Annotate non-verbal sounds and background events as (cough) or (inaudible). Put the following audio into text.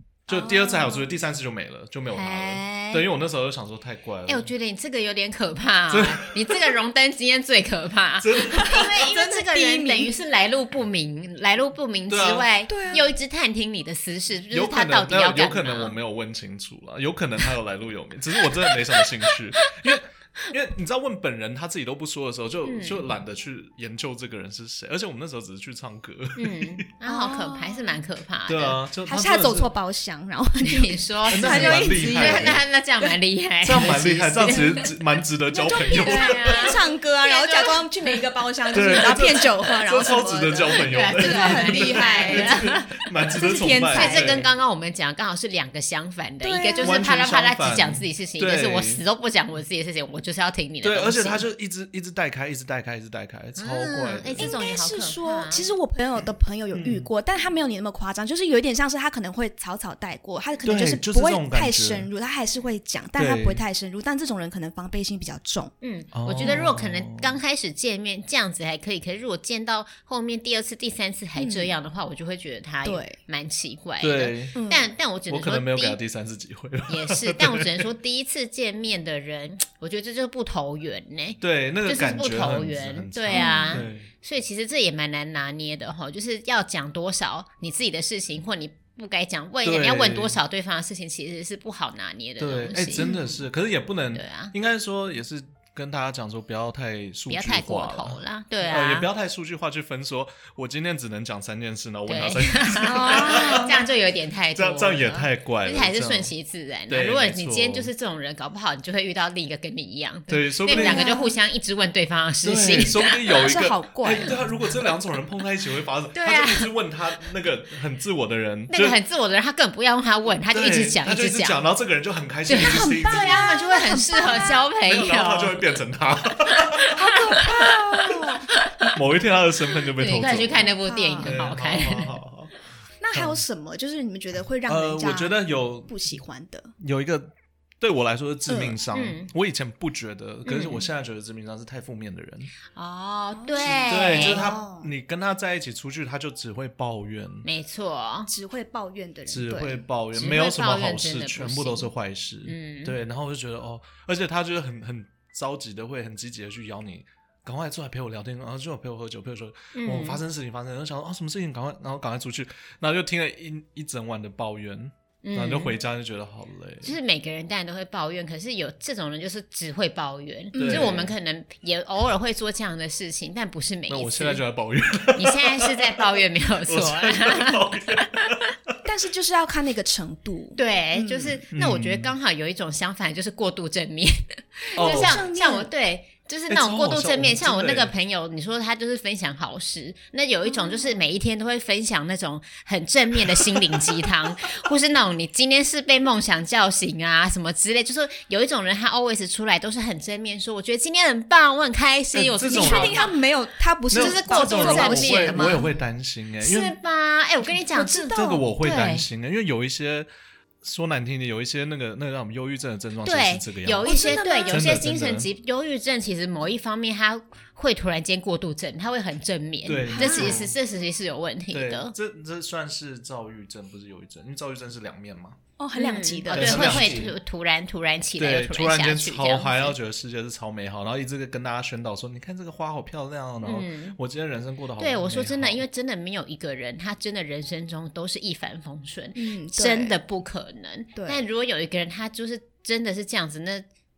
就第二次还有出去，第三次就没了，就没有他了。哎对，因为我那时候就想说太怪了，哎、我觉得你这个有点可怕、啊你这个荣登经验最可怕， (laughs) 真的因为因为这个真的第一人名等于是来路不明，来路不明之外，对啊对啊又一直探听你的私事，就有是可他到能底要但有干可能我嘛？没有问清楚了，有可能他有来路有名，只是我真的没什么兴趣，因为。因为你知道问本人他自己都不说的时候，就、嗯就懒得去研究这个人是谁，而且我们那时候只是去唱歌，嗯，那好可哦怕，还是蛮可怕的。对，啊，就还是真的他走错包厢，然后你说哎，那他还就蛮一直厉害的那 (laughs) 那那这样蛮厉害的， (laughs) 这样蛮厉害，其实这样其实值蛮值得交朋 (laughs) 友对的，边啊，唱歌啊，对然后就假装去每一个包厢，就对是然后这骗酒喝，然后这什么超值得交的。朋友对啊，这真的个的，很厉 (laughs) 害的。蛮值得崇天所拜才的。以这跟刚刚我们讲刚好是两个相反的，对啊一个就是完啪全啦啪啦相反只讲自己事情，一对个是我死都不讲我自己的事情，我就是要听你的东对，西。而且他就一直一直带开，一直带开，一直带开，超怪的。嗯哎这应种也该好可是怕说，其实我朋友的朋友有遇嗯过，但他没有你那么夸张，就是有一点像是他可能会草草带过，他可能对是就是不会这种感太觉深入，他还是会讲，但他对不会太深入。但这种人可能防备心比较重，嗯，哦我觉得如果可能刚开始见面这样子还可以，可是如果见到后面第二次、第三次还这样的话，我就会觉得他有对蛮奇怪的。对，嗯但但我只我能可说能没有给他第第三次机会了。 (laughs) 一也是，但我只能说第一次见面的人，我觉得这就是不投缘呢。对，那就个是感不觉投很缘，很对差啊，对，所以其实这也蛮难拿捏的哈，就是要讲多少你自己的事情，或你不该讲问对你要问多少对方的事情，其实是不好拿捏的对，东哎、西。真的是，可是也不能对，啊，应该说也是跟大家讲说，不要太数不据要太过化头了。啦，对呃啊，也不要太数据化去分说，我今天只能讲三件事呢，我问他对 (laughs) 三件事，这样就有点太这多了， (laughs) 样这样也太怪而了。且还是这样顺其自然、啊。对如果没你错今天就是这种人，搞不好你就会遇到另一个跟你一样的，对说那不你们两定个就互相一直问对方的事情对，。说不定 (laughs) 有一这个好怪哎对啊，如果这两种人碰在一起会发生，对啊他就一直问他那个很自我的人，那个就很自我的人，他根本不要用他问，他就一直对讲，他就直一直讲，讲，然后这个人就很开心，一直听，一直对啊，他们就会很适合 (laughs) 交朋听友，然后他就会变成他。某一天他的身份就被对，偷你走快去看了。那部电影，很对好看。好好好好那还有什么？就是你们觉得会让呃，人家我觉得有不喜欢的，有一个对我来说是致命伤嗯嗯，我以前不觉得，可是嗯我现在觉得致命伤是太负面的人。哦，对对，就是哦他，你跟他在一起出去，他就只会抱怨，没错，只会抱怨的人，只对会抱怨，只会没有什么抱好怨真事，的不全部都是坏事。嗯对。然后我就觉得哦，而且他就是很很着急的，会很积极的去邀你。赶快出来陪我聊天，然后就陪我喝酒，陪我说，嗯我、发生事情发生，然后想说啊什么事情，赶快，然后赶快出去，然后就听了一一整晚的抱怨，嗯然后就回家就觉得好累，就是每个人当然都会抱怨，可是有这种人就是只会抱怨。对就是我们可能也偶尔会做这样的事情，但不是每一次。那我现在就在抱怨，你现在是在抱怨没有错 (laughs) 我现在就在抱怨。但是就是要看那个程度。 (laughs) 对，嗯就是、那我觉得刚好有一种相反，就是过度正面，就正像面像我对。就是哦哎那种超过度好笑正面，我像我真那的个哎朋友，你说他就是分享好事，那有一种就是哦每一天都会分享那种很正面的心灵鸡汤，或是那种你今天是被梦想叫醒啊什么之类，就是有一种人他 always 出来都是很正面，说我觉得今天很棒，我很开心，哎我这你种确人定他没有，他不是没有就是过过度度这种正人正我面会的面吗我？也会担心哎、因是为吧？哎、我跟你我讲，知这道这个我会对担心欸的，因为有一些说难听的，有一些那个那个让我们忧郁症的症状其实对是这个，样有子。一些哦真的对吗，有一些真的真精的神疾忧郁症，其实某一方面它会突然间过度症，它会很正面，对这没其错实是这其实是有问题对的，。嗯这这算是躁郁症，不是忧郁症，因为躁郁症是两面嘛。哦，很两极的，嗯哦对对，是会两会极突突然突然起来，对，又突然然下间去这超样嗨，然后子觉得世界是超美好，然后一直跟大家宣导说，你看这个花好漂亮哦，然后嗯我今天人生过得好美好。对，我说真的，因为真的没有一个人，他真的人生中都是一帆风顺，嗯，对真的不可能。对但如果有一个人，他就是真的是这样子，那